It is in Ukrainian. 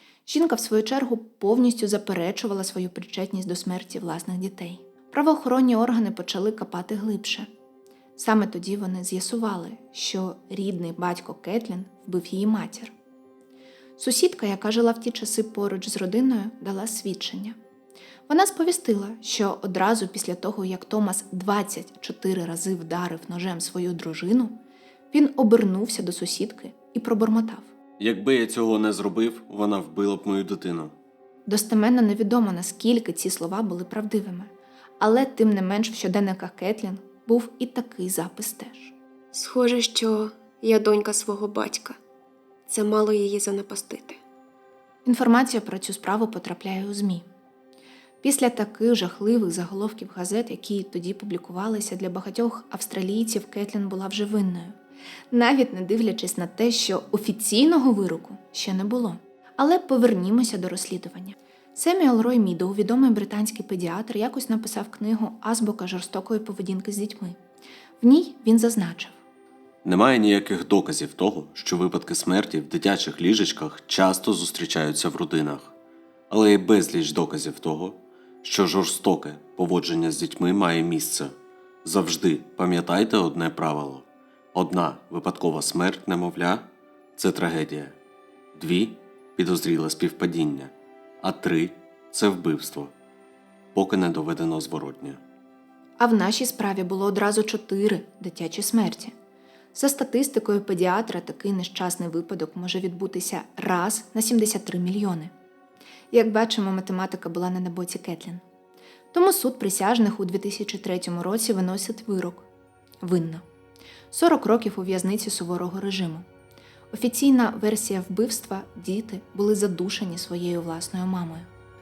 Жінка, в свою чергу, повністю заперечувала свою причетність до смерті власних дітей. Правоохоронні органи почали копати глибше. Саме тоді вони з'ясували, що рідний батько Кетлін вбив її матір. Сусідка, яка жила в ті часи поруч з родиною, дала свідчення. Вона сповістила, що одразу після того, як Томас 24 рази вдарив ножем свою дружину, він обернувся до сусідки і пробормотав. Якби я цього не зробив, вона вбила б мою дитину. Достеменно невідомо, наскільки ці слова були правдивими, але тим не менш в щоденниках Кетлін був і такий запис теж. Схоже, що я донька свого батька. Це мало її занапастити. Інформація про цю справу потрапляє у ЗМІ. Після таких жахливих заголовків газет, які тоді публікувалися для багатьох австралійців, Кетлін була вже винною, навіть не дивлячись на те, що офіційного вироку ще не було. Але повернімося до розслідування. Семюел Рой Мідоу, відомий британський педіатр, якось написав книгу Азбука жорстокої поведінки з дітьми. В ній він зазначив. Немає ніяких доказів того, що випадки смерті в дитячих ліжечках часто зустрічаються в родинах, але є безліч доказів того, що жорстоке поводження з дітьми має місце. Завжди пам'ятайте одне правило: одна випадкова смерть немовля це трагедія, дві підозріле співпадіння, а три це вбивство, поки не доведено зворотнє. А в нашій справі було одразу чотири дитячі смерті. За статистикою педіатра, такий нещасний випадок може відбутися раз на 73 мільйони. Як бачимо, математика була не на боці Кетлін. Тому суд присяжних у 2003 році виносить вирок винна 40 років у в'язниці суворого режиму. Офіційна версія вбивства діти були задушені своєю власною мамою.